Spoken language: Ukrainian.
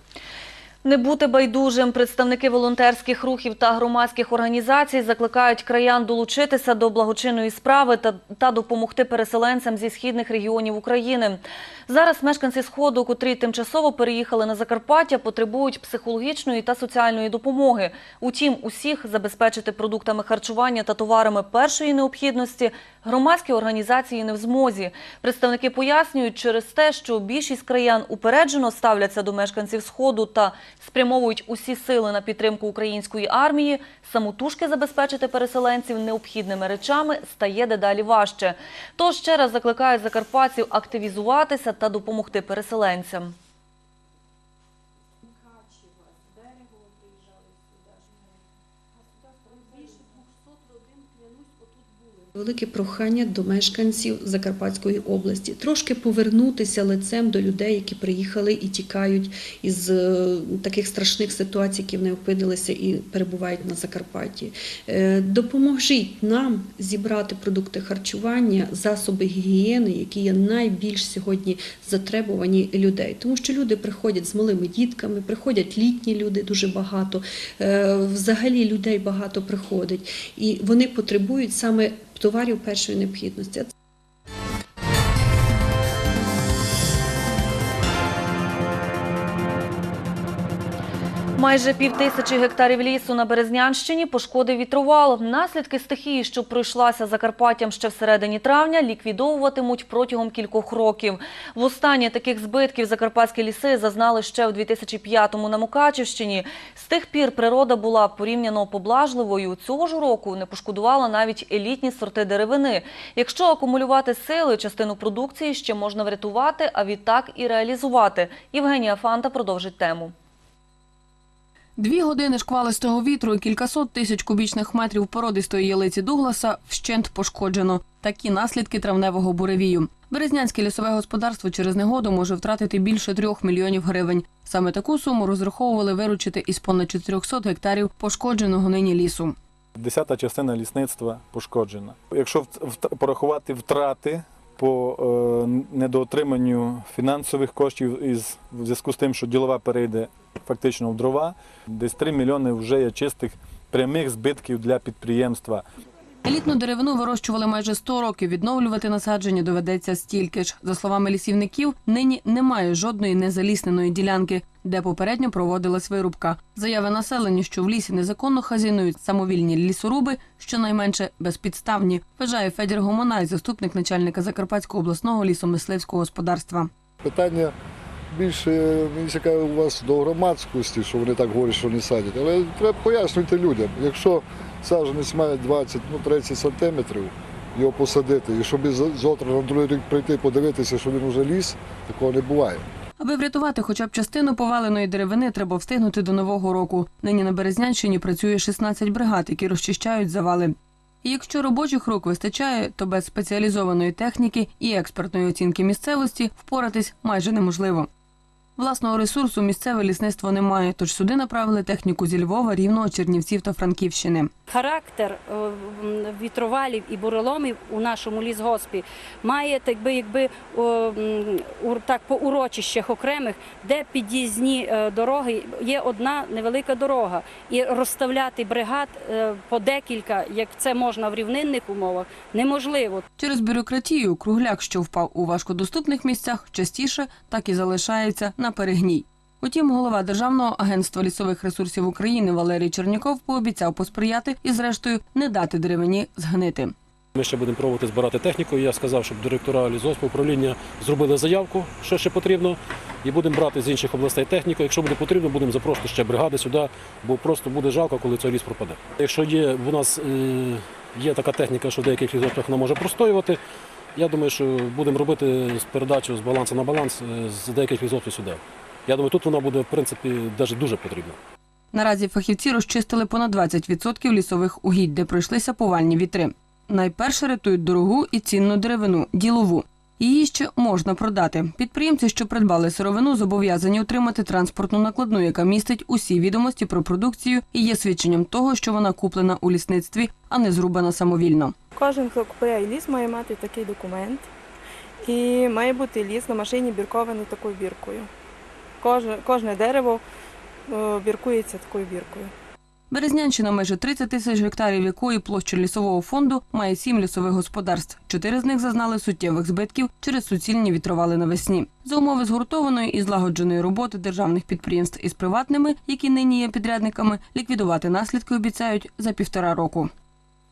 Не бути байдужим. Представники волонтерських рухів та громадських організацій закликають краян долучитися до благочинної справи та, та допомогти переселенцям зі східних регіонів України. Зараз мешканці Сходу, котрі тимчасово переїхали на Закарпаття, потребують психологічної та соціальної допомоги. Утім, усіх забезпечити продуктами харчування та товарами першої необхідності громадські організації не в змозі. Представники пояснюють, через те, що більшість краян упереджено ставляться до мешканців Сходу та спрямовують усі сили на підтримку української армії, самотужки забезпечити переселенців необхідними речами стає дедалі важче. Тож ще раз закликають закарпатців активізуватися та допомогти переселенцям. Велике прохання до мешканців Закарпатської області трошки повернутися лицем до людей, які приїхали і тікають із е, таких страшних ситуацій, які вони опинилися і перебувають на Закарпатті. Е, Допоможіть нам зібрати продукти харчування, засоби гігієни, які є найбільш сьогодні затребувані людей, тому що люди приходять з малими дітками, приходять літні люди дуже багато. е, Взагалі людей багато приходить, і вони потребують саме товарів першої необхідності. Майже півтисячі гектарів лісу на Березнянщині пошкодив вітровал. Наслідки стихії, що пройшлася Закарпаттям ще в середині травня, ліквідовуватимуть протягом кількох років. Востаннє таких збитків закарпатські ліси зазнали ще у 2005-му на Мукачівщині. З тих пір природа була порівняно поблажливою. Цього ж року не пошкодувала навіть елітні сорти деревини. Якщо акумулювати сили, частину продукції ще можна врятувати, а відтак і реалізувати. Євгенія Фанта продовжить тему. Дві години шквалистого вітру і кількасот тисяч кубічних метрів породистої ялиці Дугласа вщент пошкоджено. Такі наслідки травневого буревію. Березнянське лісове господарство через негоду може втратити більше трьох мільйонів гривень. Саме таку суму розраховували виручити із понад 400 гектарів пошкодженого нині лісу. Десята частина лісництва пошкоджена. Якщо порахувати втрати по е, недоотриманню фінансових коштів із в зв'язку з тим, що ділова перейде фактично в дрова. Десь 3 мільйони вже є чистих прямих збитків для підприємства. Елітну деревину вирощували майже 100 років. Відновлювати насадження доведеться стільки ж. За словами лісівників, нині немає жодної незалісненої ділянки, де попередньо проводилась вирубка. Заяви населення, що в лісі незаконно хазінують самовільні лісоруби, щонайменше безпідставні, вважає Федір Гомонай, заступник начальника Закарпатського обласного лісомисливського господарства. Питання більше мені у вас до громадськості, що вони так говорять, що не садять. Але треба пояснювати людям, якщо саджанець має 20 ну, сантиметрів, його посадити, і щоб завтра на другий рік прийти подивитися, що він вже ліс, такого не буває. Аби врятувати хоча б частину поваленої деревини, треба встигнути до нового року. Нині на Березнянщині працює 16 бригад, які розчищають завали. І якщо робочих рук вистачає, то без спеціалізованої техніки і експертної оцінки місцевості впоратись майже неможливо. Власного ресурсу місцеве лісництво не має, тож сюди направили техніку зі Львова, Рівного, Чернівців та Франківщини. Характер е, вітровалів і буреломів у нашому лісгоспі має так би, якби так по урочищах окремих, де під'їзні е, дороги є одна невелика дорога, і розставляти бригад е, по декілька, як це можна в рівнинних умовах, неможливо. Через бюрократію кругляк, що впав у важкодоступних місцях, частіше так і залишається на перегній. Утім, голова Державного агентства лісових ресурсів України Валерій Черніков пообіцяв посприяти і, зрештою, не дати деревині згнити. Ми ще будемо пробувати збирати техніку. Я сказав, щоб директора лісгоспу управління зробили заявку, що ще потрібно, і будемо брати з інших областей техніку. Якщо буде потрібно, будемо запрошувати ще бригади сюди, бо просто буде жалко, коли цей ліс пропаде. Якщо є у нас е, є така техніка, що в деяких лісгоспах вона може простоювати. Я думаю, що будемо робити передачу з балансу на баланс е, з деяких лісгоспів сюди. Я думаю, тут вона буде в принципі навіть дуже потрібна. Наразі фахівці розчистили понад 20% лісових угідь, де пройшлися повальні вітри. Найперше рятують дорогу і цінну деревину ділову. Її ще можна продати. Підприємці, що придбали сировину, зобов'язані отримати транспортну накладну, яка містить усі відомості про продукцію і є свідченням того, що вона куплена у лісництві, а не зрубана самовільно. Кожен, хто купує ліс, має мати такий документ. І має бути ліс на машині біркований такою біркою. Кожне, дерево е, біркується такою біркою. Березнянщина майже 30 тисяч гектарів якої площа лісового фонду має сім лісових господарств. Чотири з них зазнали суттєвих збитків через суцільні вітровали навесні. За умови згуртованої і злагодженої роботи державних підприємств із приватними, які нині є підрядниками, ліквідувати наслідки обіцяють за півтора року.